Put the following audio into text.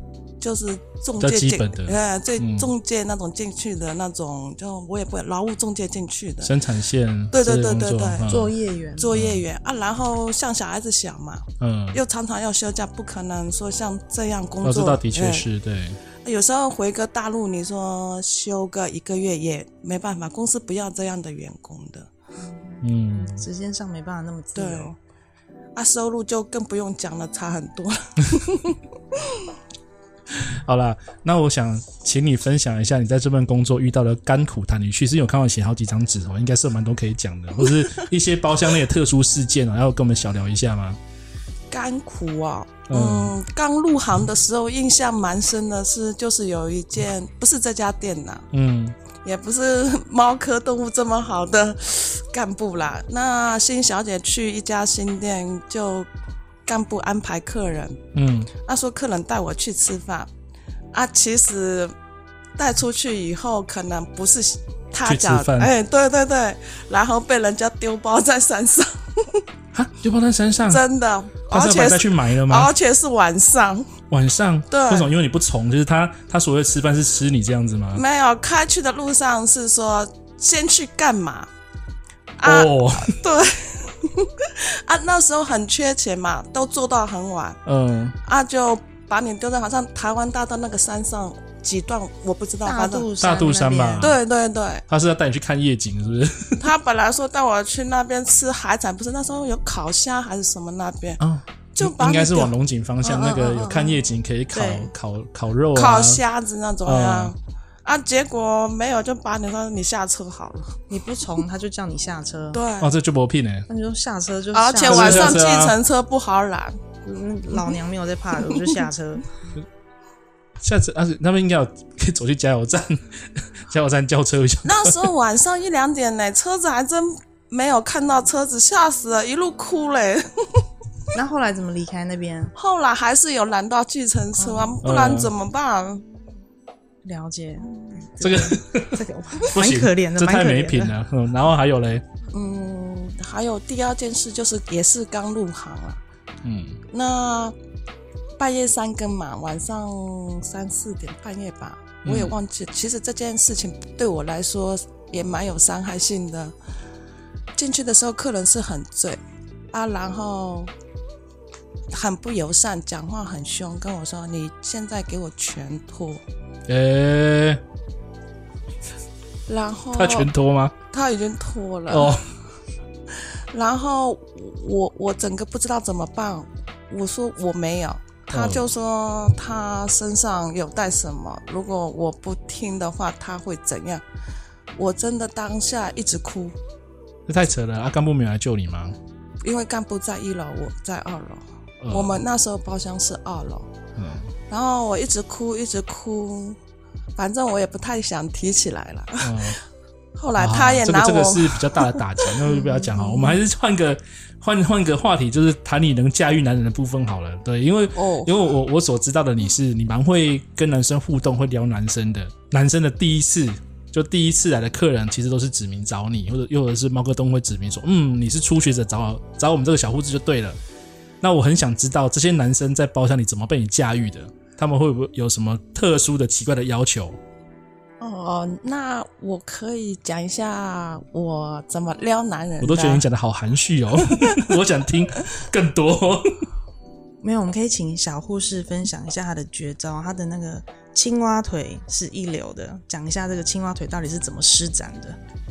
就是中比较介基进本的呃，最嗯中介那种进去的那种，就我也不会劳务中介进去的生产线对对这些对对工作对嗯作业员，作业员啊。然后像小孩子小嘛，嗯，又常常要休假，不可能说像这样工我知作。道哦的确嗯是对，有时候回个大陆，你说休个一个月也没办法，公司不要这样的员工的嗯，时间上没办法那么自由。啊，收入就更不用讲了， 差很多。好啦，那我想请你分享一下你在这份工作遇到的甘苦谈。你去是有看到写好几张纸哦，应该是有蛮多可以讲的，或 是一些包厢内的特殊事件啊，要跟我们小聊一下吗？甘苦啊、嗯嗯，刚入行的时候印象蛮深的是，就是有一件不是这家店呐、嗯也不是猫科动物这么好的干部啦。那新小姐去一家新店，就干部安排客人，嗯他说客人带我去吃饭，啊，其实带出去以后可能不是他去吃讲，饭哎，对对对，然后被人家丢包在 山上，哈，就放在山上，啊真的，他而是要且再去是买了吗？而且是晚上，晚上对为什么？因为你不从，就是他他所谓吃饭是吃你这样子吗？没有开去的路上是说先去干嘛？啊，哦，对， 啊，那时候很缺钱嘛，都做到很晚，嗯，啊，就把你丢在好像台湾大道那个山上，几段我不知道，大反正肚山大肚山吧那边对对对，他是要带你去看夜景，是不是？他本来说带我去那边吃海产，不是那时候有烤虾还是什么那边，啊， 就把应你该是往的龙井方向，嗯嗯那个嗯嗯有看夜景，可以烤对烤烤肉啊，烤虾子那种呀嗯。啊，结果没有，就把你说你下车好了。你不从他就叫你下车，对，哦，这就不屁呢。那你就下车就下而车，且晚上下计车啊程车不好拦，嗯老娘没有在怕的，我 就下车。下次啊，他们应该有可以走去加油站， 加油站叫车一下。那时候晚上一两点呢，车子还真没有看到车子，吓死了，一路哭嘞。 那后来怎么离开那边？后来还是有拦到计程车啊，嗯不然怎么办？了解这个这个不蛮行，可怜的，这蛮太可没怜品的。了。嗯，然后还有嘞，嗯，还有第二件事就是也是刚入行啊，嗯，那半夜三更嘛，晚上三四点半夜吧，嗯我也忘记。其实这件事情对我来说也蛮有伤害性的。进去的时候客人是很醉啊，然后很不友善，讲话很凶，跟我说：“你现在给我全脱。呃、”哦然后他全脱吗？他已经脱了，哦，然后我我整个不知道怎么办，我说我嗯没有，他就说他身上有带什么，如果我不听的话，他会怎样？我真的当下一直哭，这太扯了。阿甘部没有来救你吗？因为干部在一楼，我在二楼，嗯我们那时候包厢是二楼，嗯，然后我一直哭，一直哭，反正我也不太想提起来了。嗯后来他也啊拿我，这个这个是比较大的打 击，那就不要讲了。我们还是换个换换个话题，就是谈你能驾驭男人的部分好了。对，因为、哦因为我我所知道的你是你蛮会跟男生互动，会聊男生的，男生的第一次。就第一次来的客人，其实都是指名找你，或者又或者是猫哥东会指明说，嗯，你是初学者，找找我们这个小护士就对了。那我很想知道这些男生在包厢里怎么被你驾驭的，他们会不会有什么特殊的奇怪的要求？哦，那我可以讲一下我怎么撩男人的。我都觉得你讲的好含蓄哦， 我想听更多。没有，我们可以请小护士分享一下她的绝招，她的那个青蛙腿是一流的，讲一下这个青蛙腿到底是怎么施展的。